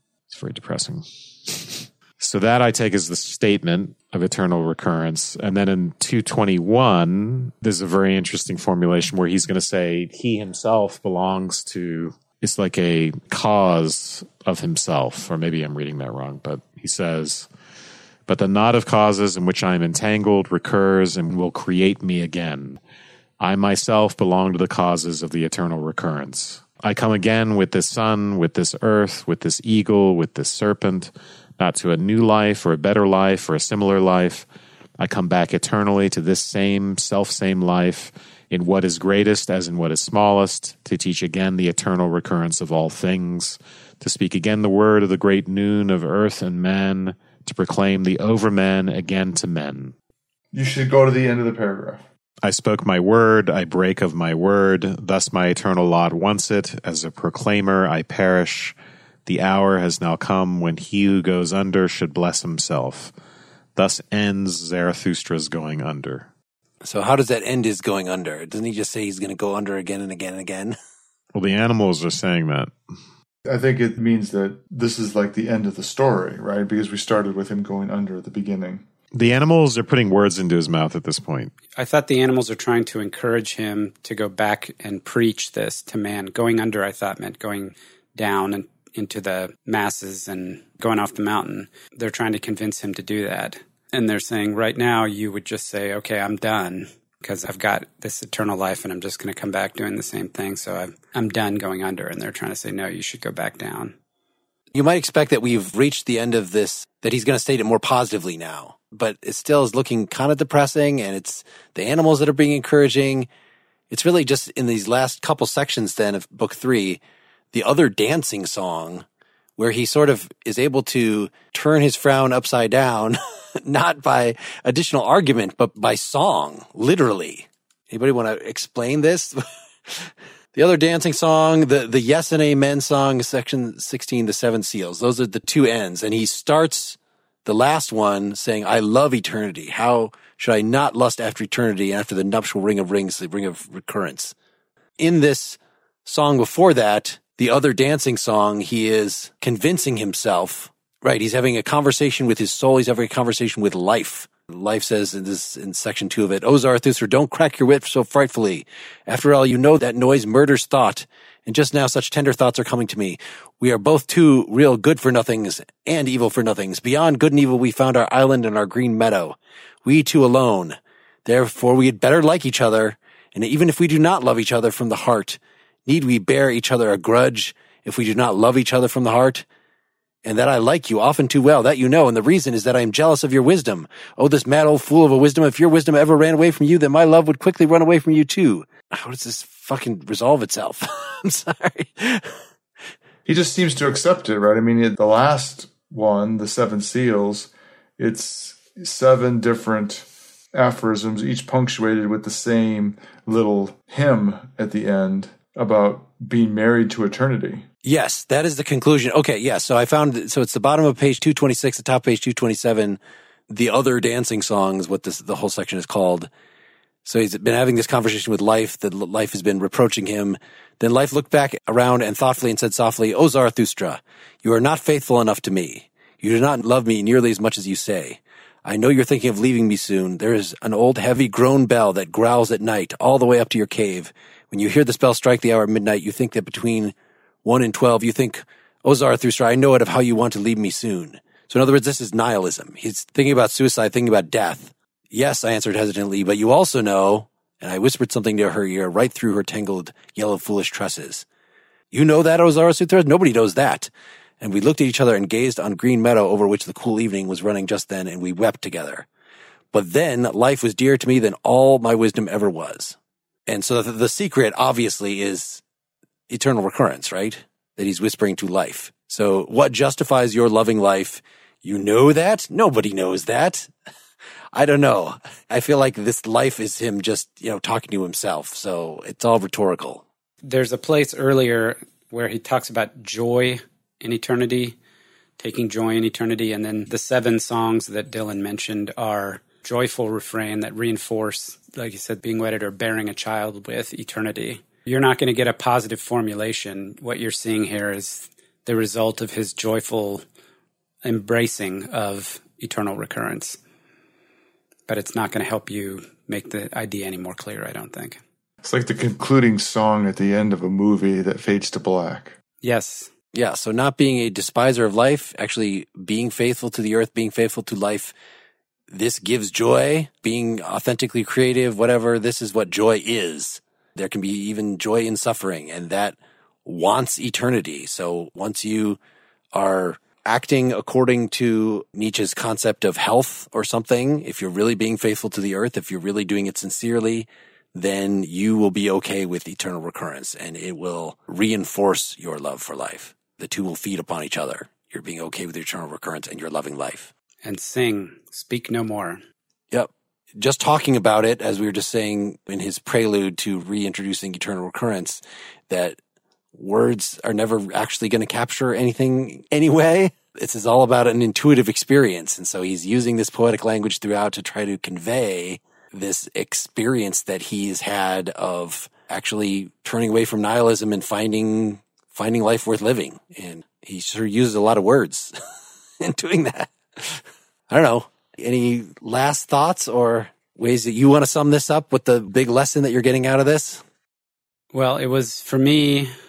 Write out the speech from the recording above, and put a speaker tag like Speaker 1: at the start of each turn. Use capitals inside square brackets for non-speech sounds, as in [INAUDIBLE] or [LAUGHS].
Speaker 1: It's very depressing. so that I take as the statement of eternal recurrence. And then in 221, there's a very interesting formulation where he's going to say he himself belongs to, it's like a cause of himself, or maybe I'm reading that wrong, but he says, but the knot of causes in which I am entangled recurs and will create me again. I myself belong to the causes of the eternal recurrence. I come again with this sun, with this earth, with this eagle, with this serpent, not to a new life or a better life or a similar life. I come back eternally to this same self same life in what is greatest as in what is smallest, to teach again the eternal recurrence of all things, to speak again the word of the great noon of earth and man, to proclaim the overman again to men.
Speaker 2: You should go to the end of the paragraph.
Speaker 1: I spoke my word, I break of my word, thus my eternal lot wants it. As a proclaimer, I perish. The hour has now come when he who goes under should bless himself. Thus ends Zarathustra's going under.
Speaker 3: So, how does that end his going under? Doesn't he just say he's going to go under again and again and again? [LAUGHS]
Speaker 1: Well, the animals are saying that.
Speaker 2: I think it means that this is like the end of the story, right? Because we started with him going under at the beginning.
Speaker 1: The animals are putting words into his mouth at this point.
Speaker 4: I thought the animals are trying to encourage him to go back and preach this to man. Going under, I thought, meant going down and into the masses and going off the mountain. They're trying to convince him to do that. And they're saying, right now, you would just say, okay, I'm done because I've got this eternal life and I'm just going to come back doing the same thing. So i I'm done going under. And they're trying to say, no, you should go back down.
Speaker 3: You might expect that we've reached the end of this, that he's going to state it more positively now, but it still is looking kind of depressing and it's the animals that are being encouraging. It's really just in these last couple sections then of book three, the other dancing song where he sort of is able to turn his frown upside down, [LAUGHS] not by additional argument, but by song, literally. Anybody want to explain this? [LAUGHS] the other dancing song, the, the yes and amen song, section 16, the seven seals. Those are the two ends. And he starts the last one saying, I love eternity. How should I not lust after eternity after the nuptial ring of rings, the ring of recurrence? In this song before that, the other dancing song, he is convincing himself, right? He's having a conversation with his soul. He's having a conversation with life. Life says in this, in section two of it, O Zarathustra, don't crack your whip so frightfully. After all, you know that noise murders thought. And just now such tender thoughts are coming to me. We are both two real good for nothings and evil for nothings. Beyond good and evil, we found our island and our green meadow. We two alone. Therefore, we had better like each other. And even if we do not love each other from the heart, Need we bear each other a grudge if we do not love each other from the heart? And that I like you often too well, that you know, and the reason is that I am jealous of your wisdom. Oh, this mad old fool of a wisdom, if your wisdom ever ran away from you, then my love would quickly run away from you too. How does this fucking resolve itself? [LAUGHS] I'm sorry.
Speaker 2: He just seems to accept it, right? I mean, the last one, the seven seals, it's seven different aphorisms, each punctuated with the same little hymn at the end about being married to eternity.
Speaker 3: Yes, that is the conclusion. Okay, yes. So I found so it's the bottom of page 226, the top page 227. The other dancing songs, what this the whole section is called. So he's been having this conversation with life. That life has been reproaching him. Then life looked back around and thoughtfully and said softly, "O Zarathustra, you are not faithful enough to me. You do not love me nearly as much as you say. I know you're thinking of leaving me soon. There is an old heavy groan bell that growls at night all the way up to your cave. When you hear the bell strike the hour of midnight, you think that between 1 and 12, you think, O Zarathustra, I know it of how you want to leave me soon. So in other words, this is nihilism. He's thinking about suicide, thinking about death. Yes, I answered hesitantly, but you also know, and I whispered something to her ear right through her tangled yellow foolish tresses. You know that, O Zarathustra? Nobody knows that. And we looked at each other and gazed on green meadow over which the cool evening was running just then, and we wept together. But then life was dearer to me than all my wisdom ever was. And so the, the secret obviously is eternal recurrence, right? That he's whispering to life. So what justifies your loving life? You know that? Nobody knows that. [LAUGHS] I don't know. I feel like this life is him just, you know, talking to himself. So it's all rhetorical.
Speaker 4: There's a place earlier where he talks about joy in eternity, taking joy in eternity. And then the seven songs that Dylan mentioned are joyful refrain that reinforce, like you said, being wedded or bearing a child with eternity. You're not going to get a positive formulation. What you're seeing here is the result of his joyful embracing of eternal recurrence. But it's not going to help you make the idea any more clear, I don't think.
Speaker 2: It's like the concluding song at the end of a movie that fades to black.
Speaker 4: Yes.
Speaker 3: Yeah. So not being a despiser of life, actually being faithful to the earth, being faithful to life this gives joy, being authentically creative, whatever. This is what joy is. There can be even joy in suffering and that wants eternity. So once you are acting according to Nietzsche's concept of health or something, if you're really being faithful to the earth, if you're really doing it sincerely, then you will be okay with eternal recurrence and it will reinforce your love for life. The two will feed upon each other. You're being okay with eternal recurrence and you're loving life
Speaker 4: and sing, Speak No More.
Speaker 3: Yep. Just talking about it, as we were just saying in his prelude to reintroducing eternal recurrence, that words are never actually going to capture anything anyway. This is all about an intuitive experience. And so he's using this poetic language throughout to try to convey this experience that he's had of actually turning away from nihilism and finding finding life worth living. And he sure uses a lot of words [LAUGHS] in doing that. I don't know. Any last thoughts or ways that you want to sum this up with the big lesson that you're getting out of this?
Speaker 4: Well, it was for me,